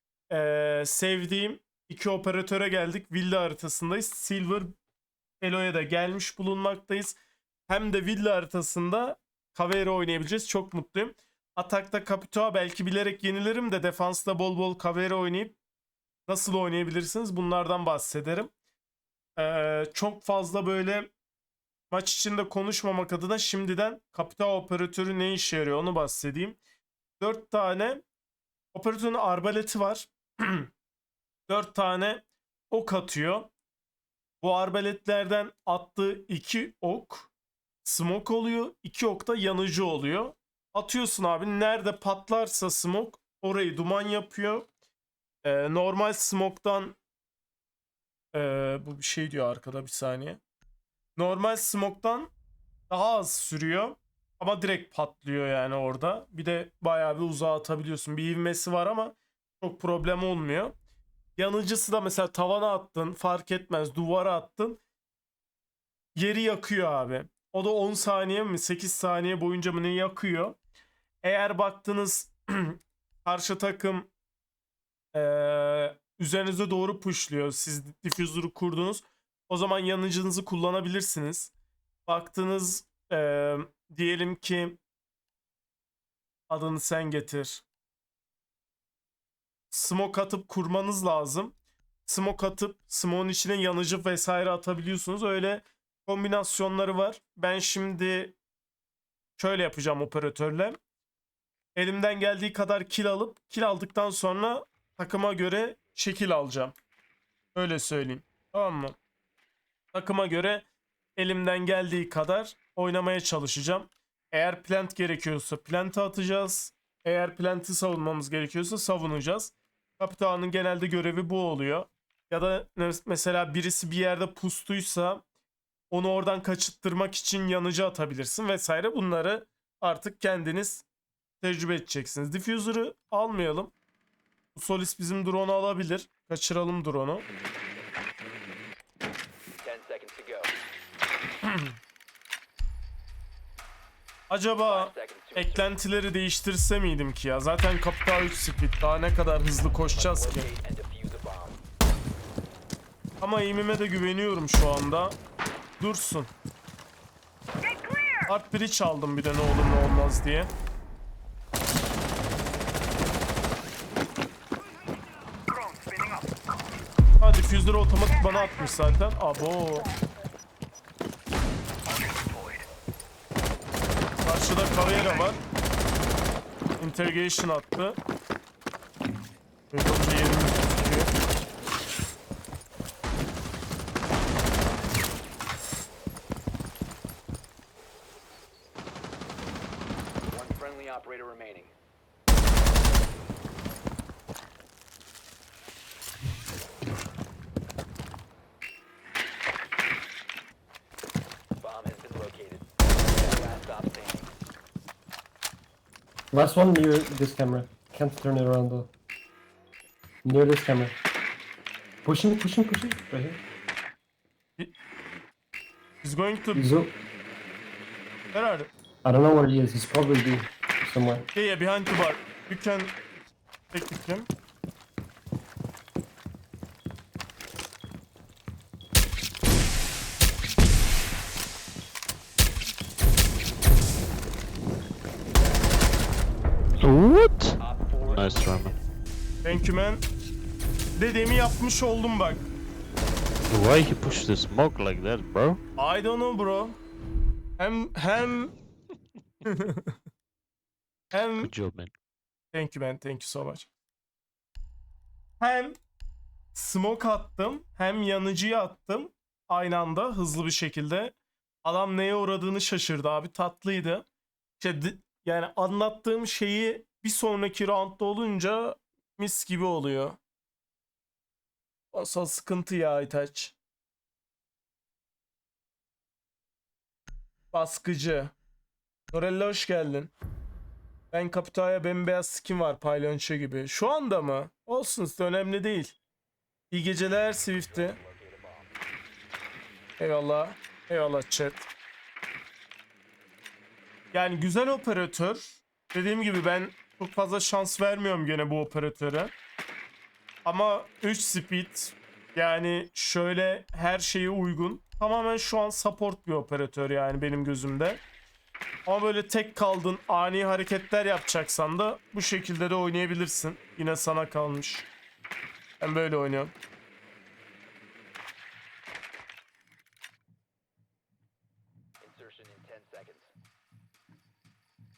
Ee, sevdiğim iki operatöre geldik. Villa haritasındayız. Silver Elo'ya da gelmiş bulunmaktayız. Hem de villa haritasında Kaveri oynayabileceğiz. Çok mutluyum. Atakta Capitoa belki bilerek yenilirim de defansta bol bol Kaveri oynayıp nasıl oynayabilirsiniz bunlardan bahsederim. Ee, çok fazla böyle maç içinde konuşmamak adına şimdiden Capitoa operatörü ne işe yarıyor onu bahsedeyim. 4 tane operatörün arbaleti var. 4 tane ok atıyor. Bu arbaletlerden attığı 2 ok smoke oluyor. 2 ok da yanıcı oluyor. Atıyorsun abi. Nerede patlarsa smoke orayı duman yapıyor. Ee, normal smoke'tan ee, bu bir şey diyor arkada bir saniye. Normal smoke'tan daha az sürüyor. Ama direkt patlıyor yani orada. Bir de bayağı bir uzağa atabiliyorsun. Bir ivmesi var ama çok problem olmuyor. Yanıcısı da mesela tavana attın fark etmez duvara attın. Yeri yakıyor abi. O da 10 saniye mi 8 saniye boyunca mı ne yakıyor. Eğer baktınız karşı takım eee, üzerinize doğru pushluyor. Siz diffuser'ı kurdunuz. O zaman yanıcınızı kullanabilirsiniz. Baktınız eee, diyelim ki adını sen getir. Smoke atıp kurmanız lazım. Smoke atıp smoke'un içine yanıcı vesaire atabiliyorsunuz. Öyle kombinasyonları var. Ben şimdi şöyle yapacağım operatörle. Elimden geldiği kadar kill alıp kill aldıktan sonra takıma göre şekil alacağım. Öyle söyleyeyim. Tamam mı? Takıma göre elimden geldiği kadar oynamaya çalışacağım. Eğer plant gerekiyorsa plant'ı atacağız. Eğer plant'ı savunmamız gerekiyorsa savunacağız. Kaptanın genelde görevi bu oluyor. Ya da mes- mesela birisi bir yerde pustuysa onu oradan kaçıttırmak için yanıcı atabilirsin vesaire. Bunları artık kendiniz tecrübe edeceksiniz. Diffuser'ı almayalım. Bu Solis bizim drone'u alabilir. Kaçıralım drone'u. 10 seconds to go. Acaba 5 seconds to insert. eklentileri değiştirse miydim ki ya? Zaten Kapital 3 speed. Daha ne kadar hızlı koşacağız ki? Ama aim'ime de güveniyorum şu anda. Dursun. Art bridge aldım bir de ne olur ne olmaz diye. Diffuser'ı otomatik bana atmış zaten. Abo. Karşıda Carrera var. Interrogation attı. Olunca Last one near this camera. Can't turn it around though. Near this camera. Pushing, pushing, pushing. Right here. He's going to... He's o- Where are I don't know where he is. He's probably somewhere. Yeah, yeah, behind the bar. You can take him. Op 4 Nice Rama. Thank you man. Dediğimi yapmış oldum bak. Why he pushed the smoke like that, bro? I don't know bro. Hem hem hem Good job, man. Thank you man. Thank you so much. Hem smoke attım hem yanıcıyı attım. Aynı anda hızlı bir şekilde. Adam neye uğradığını şaşırdı abi. Tatlıydı. İşte yani anlattığım şeyi bir sonraki roundda olunca mis gibi oluyor. Asıl sıkıntı ya Aytaç. Baskıcı. Norella hoş geldin. Ben Kapita'ya bembeyaz skin var palyonço gibi. Şu anda mı? Olsun önemli değil. İyi geceler Swift'i. Eyvallah. Eyvallah chat. Yani güzel operatör. Dediğim gibi ben çok fazla şans vermiyorum gene bu operatöre. Ama 3 speed yani şöyle her şeye uygun. Tamamen şu an support bir operatör yani benim gözümde. Ama böyle tek kaldın ani hareketler yapacaksan da bu şekilde de oynayabilirsin. Yine sana kalmış. Ben böyle oynuyorum.